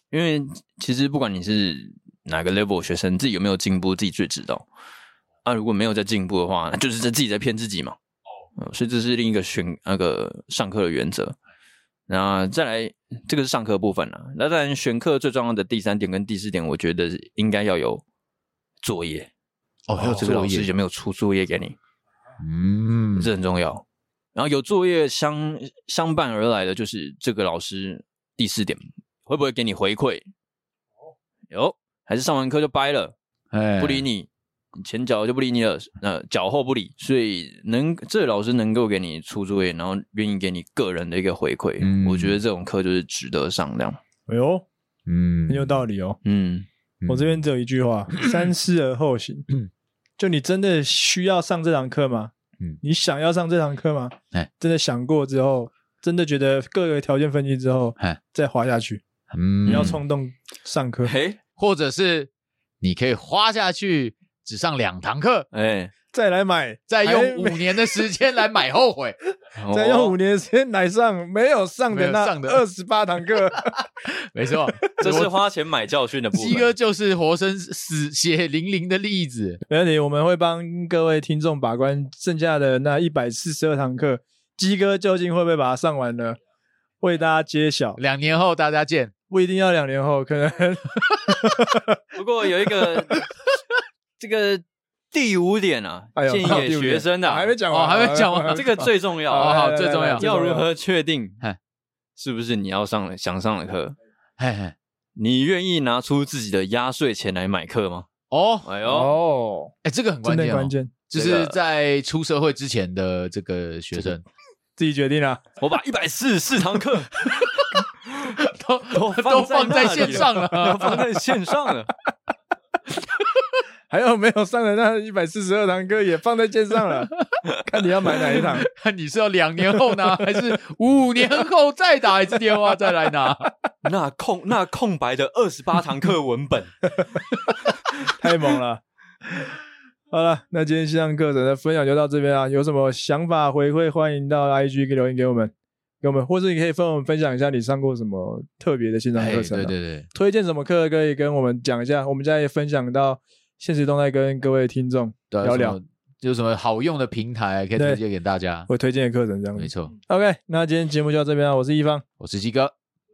因为其实不管你是哪个 level 的学生，自己有没有进步，自己最知道。啊，如果没有在进步的话，那就是在自己在骗自己嘛。哦、所以这是另一个选那个上课的原则。那再来，这个是上课部分了。那当然，选课最重要的第三点跟第四点，我觉得应该要有作业。哦，还有这个作老师业，有没有出作业给你？嗯，这很重要。然后有作业相相伴而来的就是这个老师第四点，会不会给你回馈？有，还是上完课就掰了，哎不理你，你前脚就不理你了，呃，脚后不理。所以能这个老师能够给你出作业，然后愿意给你个人的一个回馈，嗯我觉得这种课就是值得上这样。哎呦，嗯，很有道理哦。 嗯，嗯我这边只有一句话：三思而后行。 就你真的需要上这堂课吗？嗯你想要上这堂课吗？哎真的想过之后，真的觉得各个条件分析之后哎，再滑下去，嗯不要冲动上课。嘿，或者是你可以花下去只上两堂课，哎，再来买，再还用五年的时间来买后悔，再哦用五年的时间来上没有上没的有那上的二十八 堂课。没错，这是我花钱买教训的部分。鸡哥就是活生死血淋淋的例子，没问题，我们会帮各位听众把关剩下的那一百四十二堂课，鸡哥究竟会不会把它上完呢？为大家揭晓，两年后大家见。不一定要两年后，可能 不过有一个这个第五点啊，哎呦，建议给第五点学生的啊、还没讲完，哎哦还没讲完 这个最重要。哎哦好来来来最重要来要如何确定哎嗨是不是你要上的想上的课？嘿嘿，你愿意拿出自己的压岁钱来买课吗？哦，哎呦，哦，哎，这个很关真的键，关，键，就这是个在出社会之前的这个学生自己决定啊啦。我把一百四十四 堂课都都都在放在那里线上了 都放在线上了。还有没有上的那一百四十二堂课也放在线上了， 看你要买哪一堂。看你是要两年后拿，还是五年后再打一次电话再来 拿？那空那空白的二十八堂课文本，太猛了。 好了，那今天线上课程的分享就到这边啊。有什么想法回馈，欢迎到 IG 给留言给我们，给我们，或是你可以跟我们分享一下你上过什么特别的线上哎课对程、啊对，对，推荐什么课可以跟我们讲一下，我们现在也分享到现实动态跟各位听众对啊有聊。什聊么有什么好用的平台可以推荐给大家？我推荐的课程这样没子。错， OK，那今天节目就到这边啊，我是一方，我是鸡哥，